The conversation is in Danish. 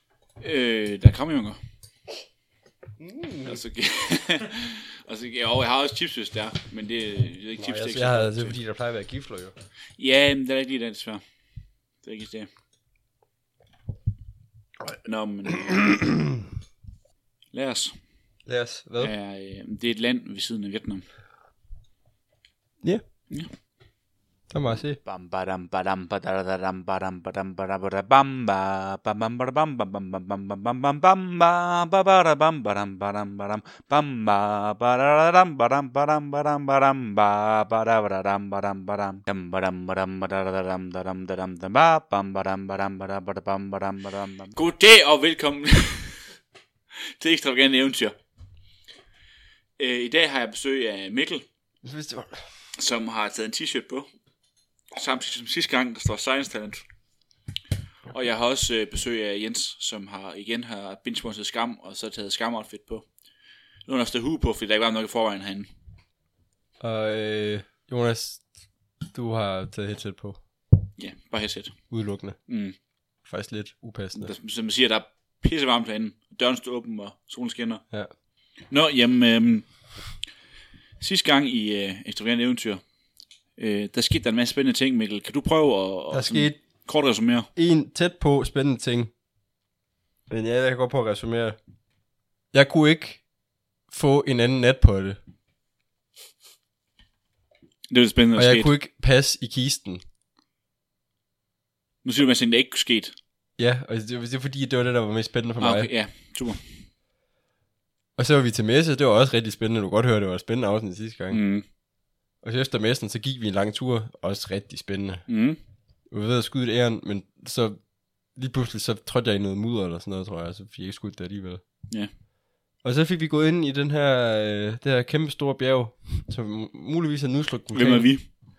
Øh, der er kramjunker. Mm. Og så, og så, jo, jeg har også chips, der, men det, det er ikke Nej, chips, jeg, det jeg er havde, ikke det er så- fordi, der plejer at være gifler jo. Ja, men det er ikke lige den, desværre. Det er ikke det. Nå, men... øh, Lad os. Lad os, hvad? Ja. Er, øh, det er et land ved siden af Vietnam. Der må jeg se. Bam badam badam badadadam badam badam badabadabam ba bam bam badabam bam bam bam bam bam bam bam bam ba ba badabam badam badam badam bam ba badadadam badam badam badam badam ba badabadadam badam badam dam badam badam badadadam dadam dadam dam ba bam badam badam badabadabam badam badam bam. Goddag og velkommen til Ekstravagante Eventyr. Øh, I dag har jeg besøg af Mikkel, Hvis det var... som har taget en t-shirt på. Samtidig som sidste gang, der står Science Talent. Og jeg har også øh, besøg af Jens, som har igen har binge skam, og så taget skam outfit på. Nu har han også taget hue på, fordi der ikke var nok i forvejen herinde. Og øh, Jonas, du har taget headset på. Ja, bare headset. Udelukkende. Mm. Faktisk lidt upassende. Der, som man siger, der er pisse varmt herinde. Døren står åben, og solen skinner. Ja. Nå, jamen, øhm, sidste gang i øh, Ekstravagant Eventyr, øh, der skete der en masse spændende ting, Mikkel. Kan du prøve at, Der at sådan skete kort resumere? en tæt på spændende ting. Men ja, jeg kan godt prøve at resumere. Jeg kunne ikke få en anden nat på det. Det er lidt spændende, Og der er jeg sket. kunne ikke passe i kisten. Nu siger du, at det ikke kunne sket. Ja, og det, det er fordi, det var det, der var mest spændende for mig. Ah, okay, ja, super. Og så var vi til messe, det var også rigtig spændende. Du kan godt høre, det var et spændende afsnit sidste gang. Mm. Mm. Og så efter messen, så gik vi en lang tur, også rigtig spændende. Mm. Jeg ved at skyde et æren, men så lige pludselig, så trådte jeg i noget mudder eller sådan noget, tror jeg, så fik jeg ikke skudt det alligevel. Ja. Og så fik vi gået ind i den her, øh, det her kæmpe store bjerg, som muligvis er en udslugt vulkan. Hvem er vi?